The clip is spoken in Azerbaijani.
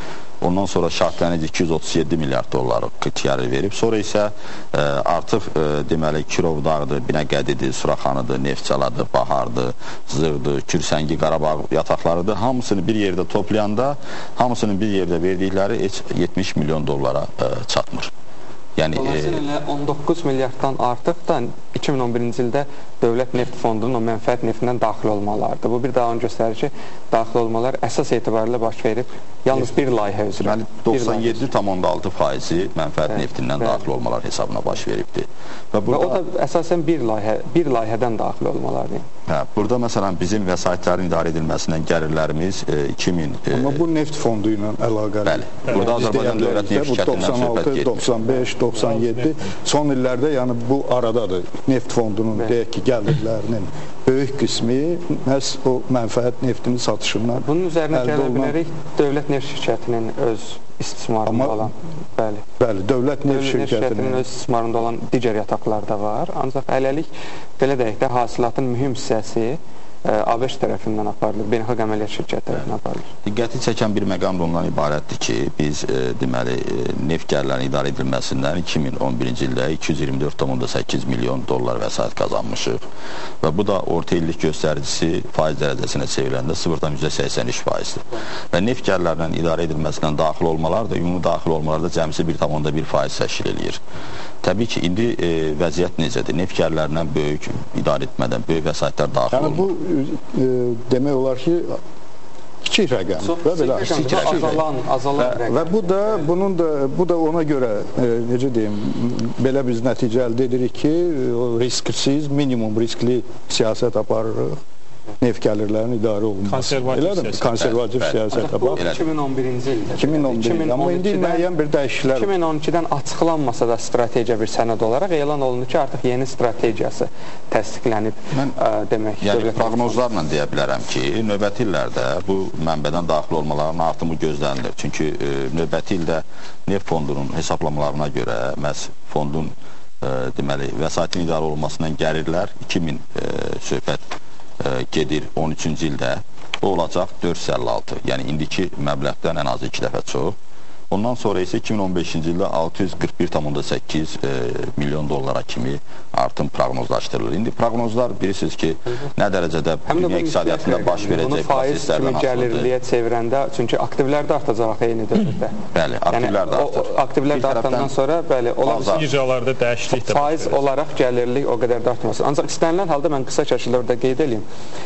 Ondan sonra Şahbəniz 237 milyard dollar ixtiyarı verib. Sonra isə ə, e, artıq ə, e, deməli Kirovdağdır, Binəqədidir, Suraxanıdır, Neftçaladır, Bahardır, Zırdır, Kürsəngi, Qarabağ yataqlarıdır. Hamısını bir yerdə toplayanda hamısının bir yerdə verdikləri heç 70 milyon dollara ə, e, çatmır. Yəni Dolayısıyla e, 19 milyarddan artıq da 2011-ci ildə Dövlət Neft Fondunun o mənfəət neftindən daxil olmalardır. Bu bir daha onu göstərir ki, daxil olmalar əsas etibarilə baş verib yalnız bir layihə üzrə. Deməli 97,6 faizi mənfəət bəli, neftindən bəli. daxil olmalar hesabına baş veribdir. Və burada və o da əsasən bir layihə, bir layihədən daxil olmalardır. Hə, burada məsələn bizim vəsaitlərin idarə edilməsindən gəlirlərimiz e, 2000 e, Amma bu neft fondu ilə əlaqəli. Bəli. Burada Azərbaycan Dövlət Neft Şirkətindən söhbət gedir. 95, 97 son illərdə yəni bu aradadır. Neft fondunun deyək ki, gəlirlərinin böyük qismi məhz o mənfəət neftinin satışından Bunun üzərinə gələ bilərik Dövlət Neft Şirkətinin öz istismarında Amma, olan, bəli. Bəli, Dövlət Neft Şirkətinin öz istismarında olan digər yataqlar da var. Ancaq hələlik belə deyək də hasilatın mühüm hissəsi ABŞ tərəfindən aparılır, beynəlxalq əməliyyat şirkəti tərəfindən aparılır. Diqqəti çəkən bir məqam da ondan ibarətdir ki, biz e, deməli e, neft gəlirlərinin idarə edilməsindən 2011-ci ildə 224,8 milyon dollar vəsait qazanmışıq və bu da orta illik göstəricisi faiz dərəcəsinə çevriləndə 0,83 faizdir. Və neft gəlirlərinin idarə edilməsindən daxil olmalar da ümumi daxil olmalarda cəmsi 1,1 faiz təşkil eləyir. Təbii ki, indi e, vəziyyət necədir? Neft gəlirlərindən böyük idarə etmədən böyük vəsaitlər daxil yəni, olmur. Yəni bu e, demək olar ki, kiçik rəqəm. Və belə kiçik azalan, azalan və, rəqəm. Və bu da bunun da bu da ona görə e, necə deyim, belə biz nəticə əldə edirik ki, risksiz, minimum riskli siyasət aparırıq neft gəlirlərinin idarə olunması. Konservativ siyasət. Konservativ siyasətə bax. 2011-ci ildə. 2011 amma indi müəyyən bir dəyişikliklər 2012-dən açıqlanmasa da strategiya bir sənəd olaraq elan olundu ki, artıq yeni strategiyası təsdiqlənib. Mən ə, demək, yəni proqnozlarla deyə bilərəm ki, növbəti illərdə bu mənbədən daxil olmaların artımı gözlənilir. Çünki ə, növbəti ildə neft fondunun hesablamalarına görə məhz fondun ə, deməli vəsaitin idarə olunmasından gəlirlər 2000 ə, söhbət gedir 13-cü ildə, o olacaq 456. Yəni indiki məbləğdən ən azı 2 dəfə çox. Ondan sonra isə 2015-ci ildə 641,8 e, milyon dollara kimi artım proqnozlaşdırılır. İndi proqnozlar bilirsiniz ki, nə dərəcədə Həm dünya iqtisadiyyatında baş verəcək proseslərdən asılıdır. Gəlirliyə çevirəndə, çünki aktivlər də artacaq eyni dövrdə. bəli, aktivlər də yəni, artar. O, aktivlər də artandan sonra, bəli, olar birjalarda dəyişiklik də faiz olaraq gəlirlik o qədər də artmasın. Ancaq istənilən halda mən qısa şəkildə orada qeyd edeyim